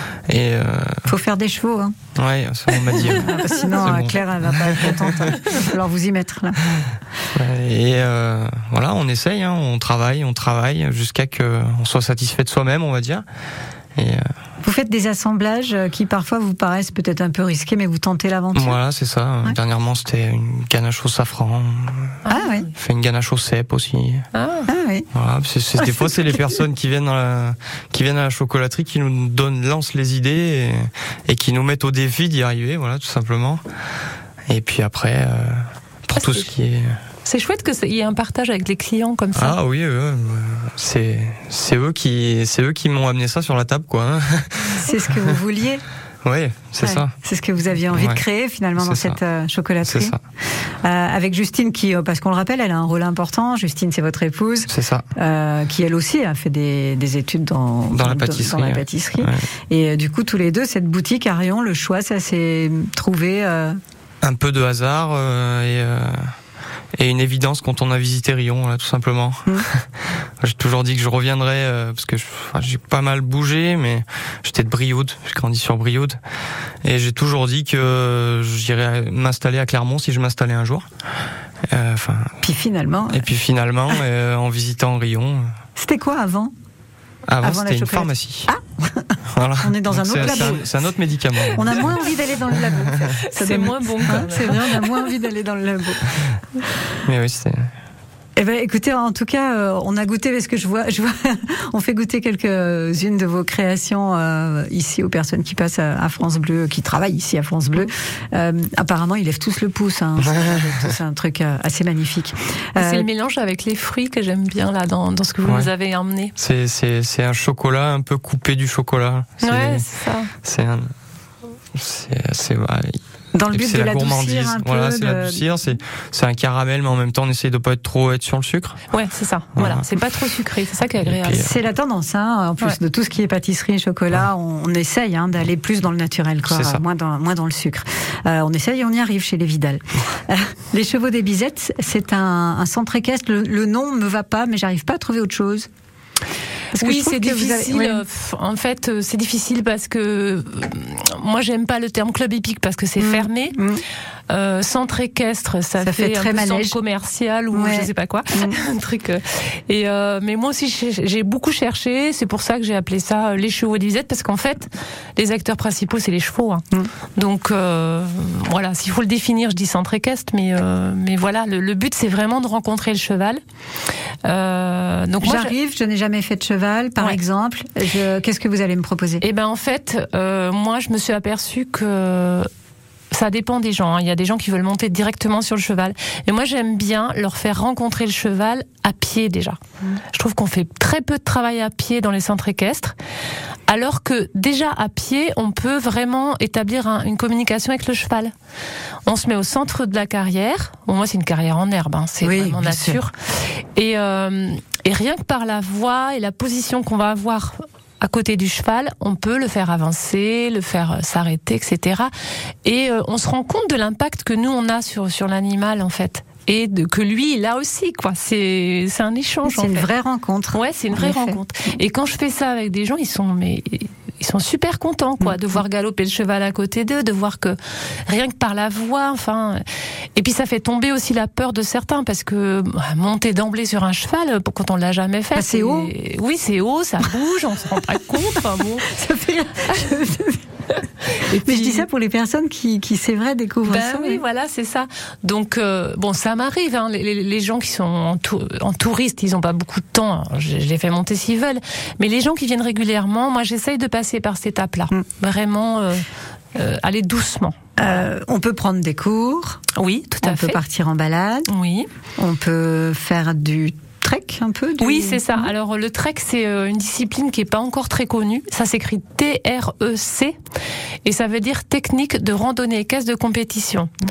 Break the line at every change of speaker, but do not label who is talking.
Et euh,
faut faire des chevaux. Hein.
ouais, ça on m'a dit.
Ah, bah, Sinon,
bon.
Claire, elle va pas être contente. hein. Il falloir vous y mettre là.
Et euh, voilà, on essaye, hein, on travaille, on travaille jusqu'à que on soit satisfait de soi-même, on va dire. Et euh,
Vous faites des assemblages euh, qui parfois vous paraissent peut-être un peu risqués, mais vous tentez l'aventure.
voilà, c'est ça.
Ouais.
Dernièrement, c'était une ganache au safran.
Ah oui.
On fait une ganache au cèpe aussi.
Ah oui.
Voilà, c'est, des fois, c'est les personnes qui viennent, la, qui viennent à la chocolaterie qui nous donnent, lancent les idées et, et qui nous mettent au défi d'y arriver, voilà, tout simplement. Et puis après, euh, pour tout ce qui est.
C'est chouette qu'il y ait un partage avec les clients comme ça.
Ah oui, euh, c'est, c'est eux qui, c'est eux qui m'ont amené ça sur la table, quoi.
C'est ce que vous vouliez.
Oui, c'est
Ouais.
ça.
C'est ce que vous aviez envie
Ouais.
de créer finalement dans
ça.
cette euh, chocolaterie.
C'est ça.
Euh, avec Justine qui, euh, parce qu'on le rappelle, elle a un rôle important. Justine, c'est votre épouse.
C'est ça.
Euh, qui elle aussi a fait des, des études dans,
Dans la pâtisserie,
dans la pâtisserie.
Ouais.
Et du coup, tous les deux, cette boutique Arion, le choix, ça s'est trouvé.
Un peu de hasard et, et une évidence quand on a visité Rion, là, tout simplement. j'ai toujours dit que je reviendrais euh, parce que enfin, j'ai pas mal bougé, mais j'étais de Brioude, j'ai grandi sur Brioude, et j'ai toujours dit que j'irais m'installer à Clermont si je m'installais un jour. Euh, Enfin.
puis finalement.
Et puis finalement, euh, en visitant Rion,
C'était quoi avant
avant,
Avant la
c'était une pharmacie.
Ah
Voilà.
On est dans un autre labo.
c'est un- autre médicament.
On a moins envie d'aller dans le labo.
C'est moins bon,
Hein. C'est vrai, on a moins envie d'aller dans le labo.
Mais oui, c'est.
Eh ben, écoutez, en tout cas, euh, on a goûté parce que je vois, je vois, on fait goûter quelques-unes de vos créations euh, ici aux personnes qui passent à, à France Bleu, qui travaillent ici à France Bleu. Euh, apparemment, ils lèvent tous le pouce. Hein. C'est- C'est un truc euh, assez magnifique.
C'est
Euh,
le mélange avec les fruits que j'aime bien là dans, dans ce que vous
Ouais.
nous avez emmené.
C'est, c'est, c'est un chocolat un peu coupé du chocolat. C'est,
Ouais, c'est ça.
c'est un, c'est, c'est, ouais,
Dans le but
c'est
de
la gourmandise.
un peu,
Voilà, c'est
de-
l'adoucir. C'est c'est un caramel, mais en même temps, on essaye de pas être trop être sur le sucre.
Ouais, c'est ça. Voilà, c'est pas trop sucré, c'est ça qui est agréable.
C'est la tendance, hein, en plus
Ouais.
de tout ce qui est pâtisserie, chocolat, on, on essaye hein, d'aller plus dans le naturel, quoi,
C'est ça.
moins dans, moins dans le sucre. Euh, on essaye et on y arrive chez les Vidal. Euh, les Chevaux des Bizettes, c'est un, un centre équestre. Le, le nom me va pas, mais j'arrive pas à trouver autre chose. Parce
oui, c'est
avez-
difficile.
ouais.
euh, En fait, euh, c'est difficile parce que euh, moi, j'aime pas le terme club épique parce que c'est
Mm.
fermé. Euh, centre équestre, ça,
Ça fait
un
très
peu centre commercial ou
Ouais.
je sais pas quoi,
Mm.
un truc. euh, Et euh, mais moi aussi, j'ai beaucoup cherché. C'est pour ça que j'ai appelé ça euh, les chevaux d'Isette parce qu'en fait, les acteurs principaux, c'est les chevaux. hein.
Mm.
Donc euh, voilà, s'il faut le définir, je dis centre équestre, mais euh, mais voilà, le, le but, c'est vraiment de rencontrer le cheval. Euh, donc je-
J'arrive, je n'ai jamais fait de cheval, par
Ouais.
exemple. Qu'est-ce que vous allez me proposer?
Eh ben en fait, euh, moi je me suis aperçue que ça dépend des gens. hein. Il y a des gens qui veulent monter directement sur le cheval. Et moi j'aime bien leur faire rencontrer le cheval à pied déjà. Je trouve qu'on fait très peu de travail à pied dans les centres équestres. Alors que déjà à pied, on peut vraiment établir un- une communication avec le cheval. On se met au centre de la carrière. Bon, moi, c'est une carrière en herbe, hein, c'est
Oui,
vraiment nature. Et, euh, et rien que par la voix et la position qu'on va avoir à côté du cheval, on peut le faire avancer, le faire euh, s'arrêter, etc. Et euh, on se rend compte de l'impact que nous on a sur sur l'animal en fait. Et de, que lui, il a aussi, quoi. C'est, c'est un échange.
C'est une
fait.
vraie rencontre.
Ouais, c'est une vraie rencontre. Et quand je fais ça avec des gens, ils sont, mais, ils sont super contents, quoi, de voir galoper le cheval à côté d'eux, de voir que rien que par la voix, enfin. Et puis ça fait tomber aussi la peur de certains parce que bah, monter d'emblée sur un cheval, euh, quand on l'a jamais fait,
Bah, c'est haut.
Oui, c'est haut, ça bouge, on se rend pas compte. Enfin bon.
Ça fait Mais je dis ça pour les personnes qui, qui c'est vrai, découvrent
Ben
ça.
oui, voilà, c'est ça. Donc euh, bon, ça m'arrive. Hein, les, gens qui sont en, tou- en touriste, ils ont pas beaucoup de temps. Alors, je, je les fais monter s'ils veulent. Mais les gens qui viennent régulièrement, moi, j'essaye de passer par cette étape-là.
Mm.
Vraiment, euh, euh, aller doucement.
Euh, on peut prendre des cours.
Oui, tout à
on
fait.
peut partir en balade.
Oui.
On peut faire du trek un peu. du-
Oui, c'est ça. Alors le trek, c'est euh, une discipline qui est pas encore très connue. Ça s'écrit T-R-E-C et ça veut dire technique de randonnée équestre de compétition.